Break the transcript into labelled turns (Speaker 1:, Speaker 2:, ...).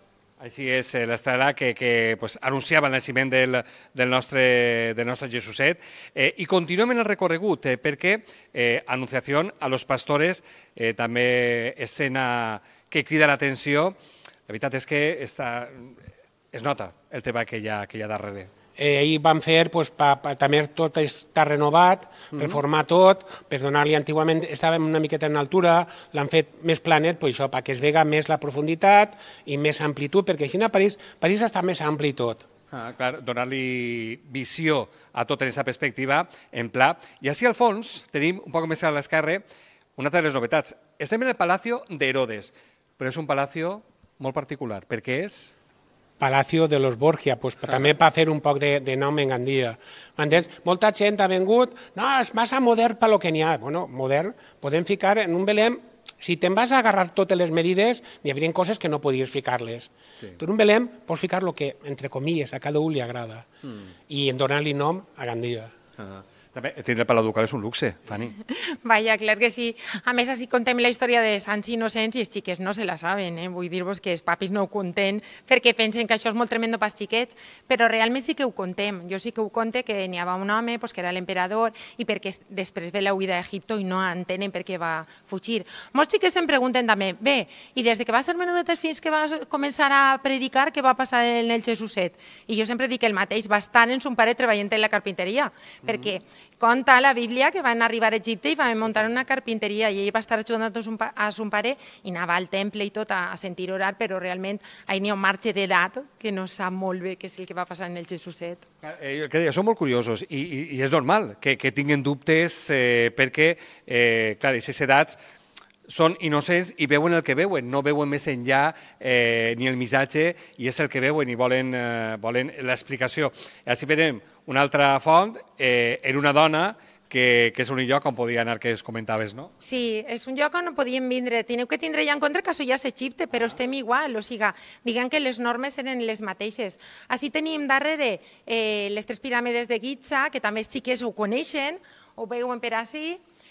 Speaker 1: Així és, eh, l'estrela que, que pues, anunciava el naixement del, del, nostre, del nostre Jesuset. Eh, I continuem en el recorregut, eh, perquè eh, Anunciació a los pastores, eh, també escena que crida l'atenció. La veritat és que està, es nota el tema que hi ha, que hi ha darrere.
Speaker 2: Eh, ahir van fer, pues, pa, pa, també tot està renovat, mm -hmm. reformar tot, per donar-li antigament, estàvem una miqueta en altura, l'han fet més planet, pues, això, perquè es vega més la profunditat i més amplitud, perquè així a París, París està més ampli tot.
Speaker 1: Ah, clar, donar-li visió a tota aquesta perspectiva en pla. I així al fons tenim, un poc més a l'esquerra, una altra de les novetats. Estem en el Palacio d'Herodes, però és un palacio molt particular, perquè és...
Speaker 2: Palacio de los Borgia, pues, ah. també per fer un poc de, de nom en Gandia. M'entens? Molta gent ha vengut, no, és massa modern per lo que n'hi ha. Bueno, modern, podem ficar en un Belém, si te'n vas a agarrar totes les medides, n'hi haurien coses que no podies ficar-les. Sí. Tu en un Belém pots ficar el que, entre comilles, a cada un li agrada, mm. i en donar-li nom a Gandia.
Speaker 1: Ah. També, tindre el Palau Ducal és un luxe, Fanny.
Speaker 3: Vaja, clar que sí. A més, així contem la història de Sants Innocents i els xiquets no se la saben, eh? Vull dir-vos que els papis no ho conten perquè pensen que això és molt tremendo pels xiquets, però realment sí que ho contem. Jo sí que ho conte que n'hi havia un home pues, que era l'emperador i perquè es- després ve la huida d'Egipto i no entenen per què va fugir. Molts xiquets em pregunten també, bé, i des de que va ser menudetes fins que vas començar a predicar, què va passar en el Jesuset? I jo sempre dic el mateix, va estar en son pare treballant en la carpinteria, perquè conta la Bíblia que van arribar a Egipte i van muntar una carpinteria i ell va estar ajudant a son, a son pare i anava al temple i tot a, sentir orar, però realment ahí n'hi ha un marge d'edat que no sap molt bé què és el que va passar en el Jesuset.
Speaker 1: Eh, jo que deia, són molt curiosos i, i, i és normal que, que tinguin dubtes eh, perquè, eh, clar, aquestes edats són innocents i veuen el que veuen, no veuen més enllà eh, ni el missatge i és el que veuen i volen, eh, volen l'explicació. Així veiem una altra font eh, en una dona que, que és un lloc on podia anar, que es comentaves, no?
Speaker 3: Sí, és un lloc on no podíem vindre. Teniu que tindre ja en compte que això ja és Egipte, però estem igual, o sigui, diguem que les normes eren les mateixes. Així tenim darrere eh, les tres piràmides de Giza, que també els xiquets ho coneixen, ho veuen per així,